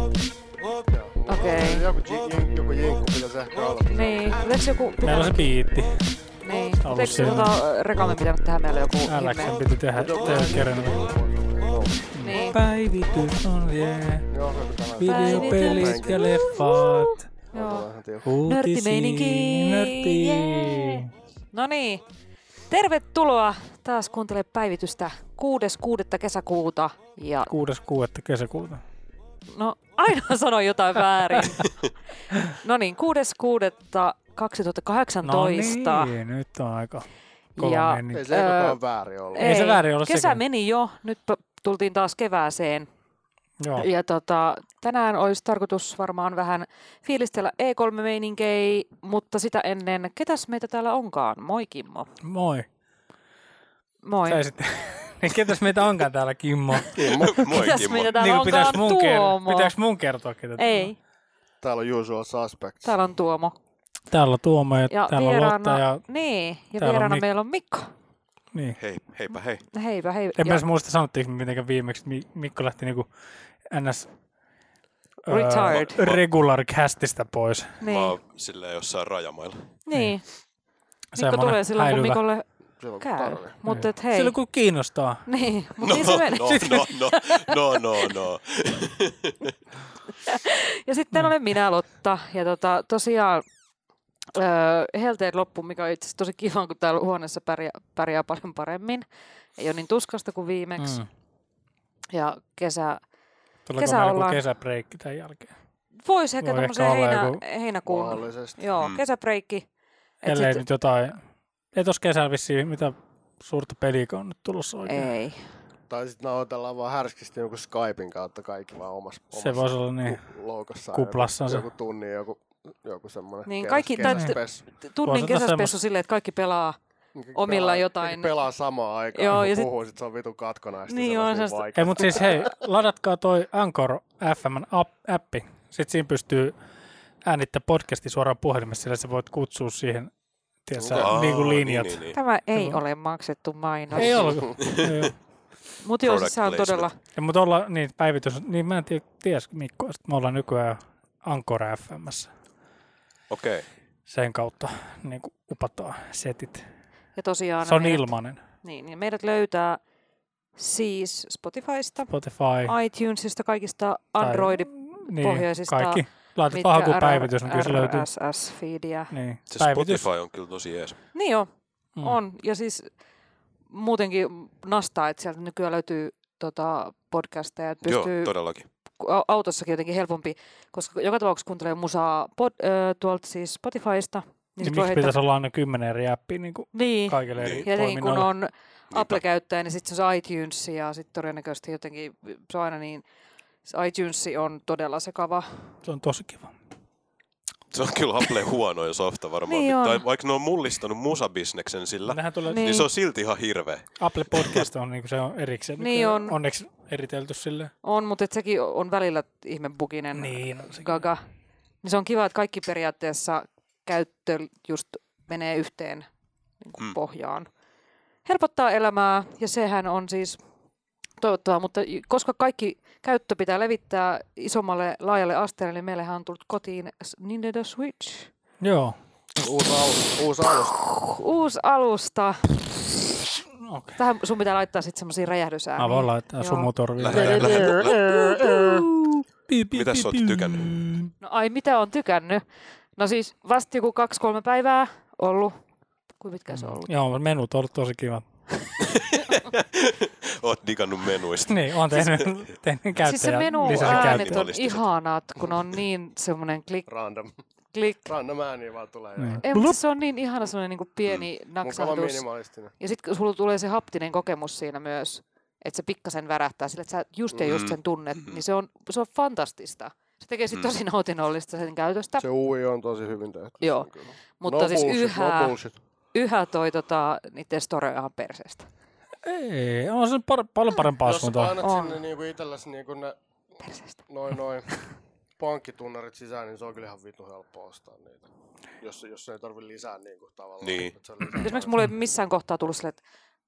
Okei, okay. Joku, j- joku jinkku pitää ehkä olla. niin. Oliko joku Meillä on se pitänyt? biitti. Niin. ollut Oliko siinä. tota, Rekamme pitänyt tehdä meille joku Älksen ihme? piti tehdä tehdä kerran. Niin. Päivitys on jee. Joo, se on tämä. Videopelit ja leffat. Joo. Vähän tiukka. Uutisiin. Nörttimeininki, jee. Nörttiin. No niin. Tervetuloa taas kuuntele päivitystä 6.6. kesäkuuta. Ja 6.6. kesäkuuta. no aina sanoi jotain väärin. No niin, 6.6. 2018. No niin, nyt on aika Ja- kova meni. Ei se ei kukaan väärin ollut. Ei se väärin ollut Kesä sekään. meni jo, nyt p- tultiin taas kevääseen. Joo. Ja tota, tänään olisi tarkoitus varmaan vähän fiilistellä E3-meininkei, mutta sitä ennen, ketäs meitä täällä onkaan? Moi Kimmo. Moi. Moi. Sä sitten... niin ketäs meitä onkaan täällä, Kimmo? Kimmo. Moi Ketäs Kimmo. meitä Niin täällä kuin pitäis onkaan? mun, ker- Tuomo. pitäis mun kertoa, ketä täällä on. Ei, Täällä on usual suspects. täällä on Tuomo. Täällä on Tuomo ja, Ja täällä on Lotta vieraana, ja... niin, ja täällä on vieraana Mik- meillä on Mikko. No Niin. Hei, heipä hei. Heipä, hei. En mä ja edes muista sanottiinko me mitenkään viimeksi, että Mi- Mikko lähti niinku ns... öö, Retired. regular castista pois. Mä niin, oon silleen jossain rajamailla. niin. Mikko Semmonen tulee silloin, kun häilyvä. Mikolle Se on käy. tarve. Mutta et hei. Silloin kun kiinnostaa. Niin, mutta No, niin se no, meni. no, no, no, no, no. Ja sitten Mm. olen minä Lotta. Ja tota, tosiaan öö, helteen loppu, mikä on itse asiassa tosi kiva, kun täällä huoneessa pärjää, pärjää paljon paremmin. Ei ole niin tuskasta kuin viimeksi. Mm. Mm. Ja kesä, Tuleeko Kesä meillä ollaan. joku kesäbreikki tämän jälkeen? voisi ehkä Voi ehkä tämmöisen olla heinä, joku- heinäkuun, Mahdollisesti. joo, Mm. kesäbreikki. Et Ellei sit- nyt jotain... Ei tos kesällä vissiin mitä suurta peliä on nyt tulossa oikein. Ei. Tai sitten nauhoitellaan vaan härskisti joku Skypein kautta kaikki vaan omassa, Se omassa voisi olla niin. ku- loukossaan. Kuplassaan se. Joku, joku tunni, joku, joku semmoinen. Niin, kaikki- tai- Tunnin Voisi ottaa kesäspessu semmoista. silleen, että kaikki pelaa omilla jotain. Pelaa samaan aikaan, Joo, joo, ja ja sit- puhuu, sit se on vitun katkonaista. Niin se on on, niin se- vaikea. Ei, mutta siis hei, ladatkaa toi Anchor FM app- appi. Sitten siinä pystyy äänittää podcasti suoraan puhelimessa, sillä sä voit kutsua siihen tiedätkö, Aa, niin kuin linjat. Niin, niin, niin. Tämä ei ole maksettu mainos. Ei ollut. Mutta joo, siis Product se on todella... ja, mutta ollaan, niin päivitys, niin mä en tiedä, ties Mikko, että me ollaan nykyään Anchor FMssä. Okei. Sen kautta niin kuin upataan setit. Ja tosiaan Se on meidät- ilmainen. Niin, niin meidät löytää siis Spotifysta, Spotify. iTunesista, kaikista tai- Android-pohjaisista, Niin, kaikki. Laitat mitkä vaan haku päivitys, niin kyllä se löytyy. RSS-feedia. Niin, Se päivitys. Spotify on kyllä tosi jees. Niin joo, Mm. on. Ja siis muutenkin nastaa, että sieltä nykyään löytyy tota, podcasteja, että Joo, pystyy todellakin. au- autossakin jotenkin helpompi, koska joka tapauksessa kuuntelee musaa pod, ö, tuolta siis Spotifysta, niin, Niin sit voi miksi heittää... pitäisi olla aina kymmenen eri appia niin kuin Niin, kaikille eri ja jotenkin kun toiminnoille? on Apple-käyttäjä, niin sitten se on iTunes ja sitten todennäköisesti jotenkin, se on aina niin, se iTunes on todella sekava. Se on tosi kiva. Se on kyllä Apple huonoja softa varmaan. Niin on. tai vaikka ne on mullistanut musabisneksen sillä, Nehän tulee, Niin. niin se on silti ihan hirveä. Apple Podcast on, niinku, se on erikseen. Niin nykyään on. Onneksi eritelty sille. On, mutta et sekin on välillä ihmebuginen Niin. On se. gaga. Niin se on kiva, että kaikki periaatteessa käyttö just menee yhteen niin kuin Mm. pohjaan. Helpottaa elämää ja sehän on siis toivottavaa, mutta y- koska kaikki käyttö pitää levittää isommalle laajalle asteelle, niin meillähän on tullut kotiin s- Nintendo Switch. Joo. Uusi alusta. Uusi alusta. Uusi alusta. Okei. Tähän sun pitää laittaa sitten semmoisia räjähdysääniä. Mä voin laittaa Niin, Joo. sumutorviin. Lähdetään, lähdetään. Mitä Mitäs sä oot tykännyt? No ai, mitä on tykännyt? No siis vasta joku kaksi-kolme päivää ollut. Kuinka pitkä se on ollut? Joo, mutta menut on ollut tosi kiva. Oot digannut menuista. Niin, on tehnyt, tehnyt käyttäjä. Siis se menu lisäsin äänet käyttäjä. on Lisäsi ihanat, kun on niin semmoinen klik, Random. klik. Random ääniä vaan tulee. Niin. Niin. Ei, mutta se on niin ihana semmoinen niinku pieni mm. Mukava naksahdus. minimalistinen. Ja sitten kun sulla tulee se haptinen kokemus siinä myös, että se pikkasen värähtää sillä, että sä just ja just Mm. sen tunnet, Mhm. niin se on, se on fantastista. Se tekee sit Mm. tosi nautinnollista sen käytöstä. Se UI on tosi hyvin tehty. Joo. Kyllä. Mutta no siis bullshit, yhä, No bullshit. yhä toi tota, niiden story on ihan perseestä. Ei, on se par- Mm. paljon parempaa Jos sä suuntaa. painat On. sinne niinku itellesi niinku ne Perseestä. noin noin pankkitunnarit sisään, niin se on kyllä ihan vitu helppo ostaa niitä. Jos, jos ei tarvi lisää niinku tavallaan. Niin. että se on lisää Esimerkiksi mulla ei missään kohtaa tullut sille, että